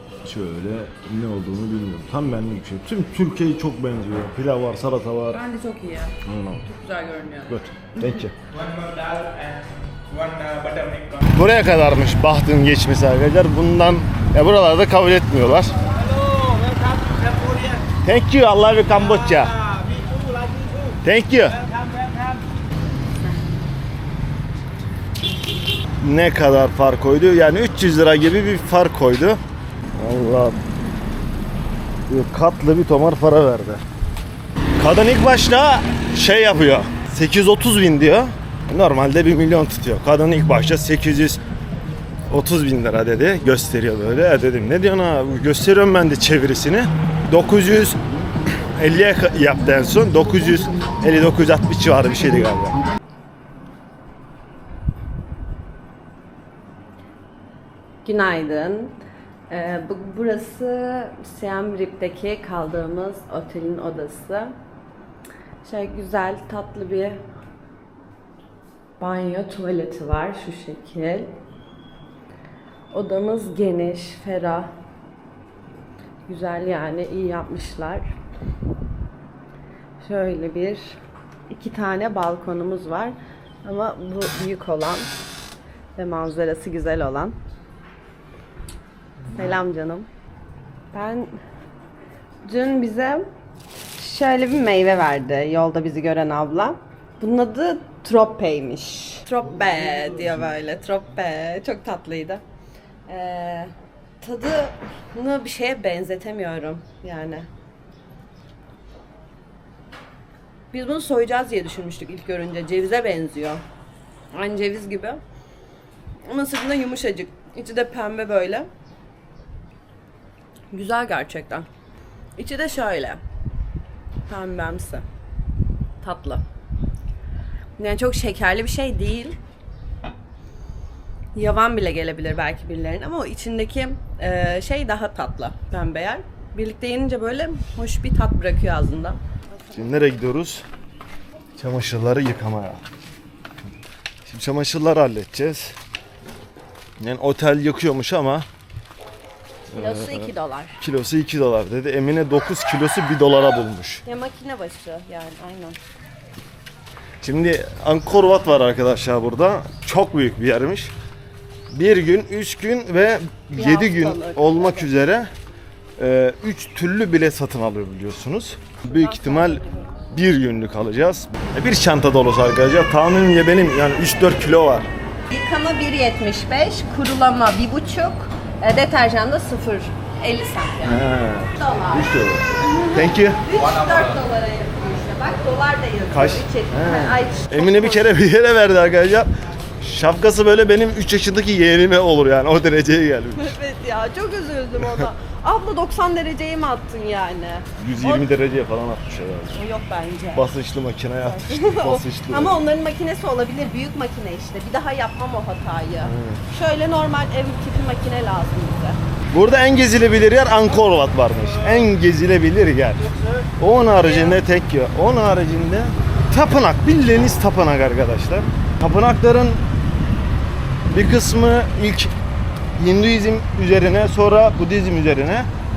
Şöyle ne olduğunu bilmiyorum. Tam benlik bir şey. Tüm Türkiye'yi çok benziyor. Pilav var, salata var. Bence çok iyi. Aynen. Çok güzel görünüyor. Good. Thank you. one more dal and one uh. Buraya kadarmış bahtın geçmesi arkadaşlar. Bundan ya buralarda kabul etmiyorlar. Thank you. Allah ve Kamboçya. Thank you. Ne kadar fark koydu? Yani 300 lira gibi bir fark koydu. Allah. Katlı bir tomar para verdi. Kadın ilk başta şey yapıyor. 830 bin diyor. Normalde 1 milyon tutuyor. Kadın ilk başta 830 bin lira dedi. Gösteriyor böyle. E dedim ne diyorsun abi? Gösteriyorum ben de çevirisini. 950'ye yaptı en son. 950-960 civarı bir şeydi galiba. Günaydın. Ee, bu, burası Siem Reap'teki kaldığımız otelin odası. Şey güzel, tatlı bir banyo, tuvaleti var şu şekil. Odamız geniş, ferah. Güzel yani, iyi yapmışlar. Şöyle bir iki tane balkonumuz var. Ama bu büyük olan ve manzarası güzel olan. Selam canım. Ben dün bize şöyle bir meyve verdi yolda bizi gören abla. Bunun adı tropeymiş. Trope diyor böyle. Trope. Çok tatlıydı. Ee, tadını bir şeye benzetemiyorum yani. Biz bunu soyacağız diye düşünmüştük ilk görünce. Cevize benziyor. Aynı ceviz gibi. Ama sırtında yumuşacık. İçi de pembe böyle. Güzel gerçekten. İçi de şöyle. Pembemsi. Tatlı. Yani çok şekerli bir şey değil. Yavan bile gelebilir belki birilerine ama o içindeki e, şey daha tatlı. Pembe yer. Birlikte yenince böyle hoş bir tat bırakıyor ağzında. Şimdi nereye gidiyoruz? Çamaşırları yıkamaya. Şimdi çamaşırları halledeceğiz. Yani otel yıkıyormuş ama Kilosu 2 dolar. Kilosu 2 dolar dedi. Emine 9 kilosu 1 dolara bulmuş. Ya makine başı yani aynen. Şimdi Angkor Wat var arkadaşlar burada. Çok büyük bir yermiş. Bir gün, üç gün ve Bir yedi gün olmak üzere e, üç türlü bilet satın alıyor biliyorsunuz. Büyük ihtimal bir günlük alacağız. E, Bir çanta dolusu arkadaşlar. Tahminimce benim yani 3-4 kilo var. Yıkama 1.75, kurulama 1.5, e, deterjan da 0. 50 cent yani. He. Dolar. 3 dolar. Thank you. 3-4 dolara yapıyor işte. Bak dolar da yazıyor. Kaç? Ay, Emine bir kere bir yere verdi arkadaşlar. Şapkası böyle benim 3 yaşındaki yeğenime olur yani o dereceye gelmiş. Evet ya çok üzüldüm ona. Abla 90 dereceye mi attın yani? 120 dereceye falan atmış herhalde. O yok bence. Basınçlı makineye atmıştı. Basınçlı. Ama onların makinesi olabilir. Büyük makine işte. Bir daha yapmam o hatayı. Şöyle normal ev tipi makine lazım bize. Burada en gezilebilir yer Angkor Wat varmış. En gezilebilir yer. Onun haricinde tek ya. Onun haricinde tapınak. Bildiğiniz tapınak arkadaşlar. Tapınakların bir kısmı ilk Hinduizm üzerine sonra Budizm üzerine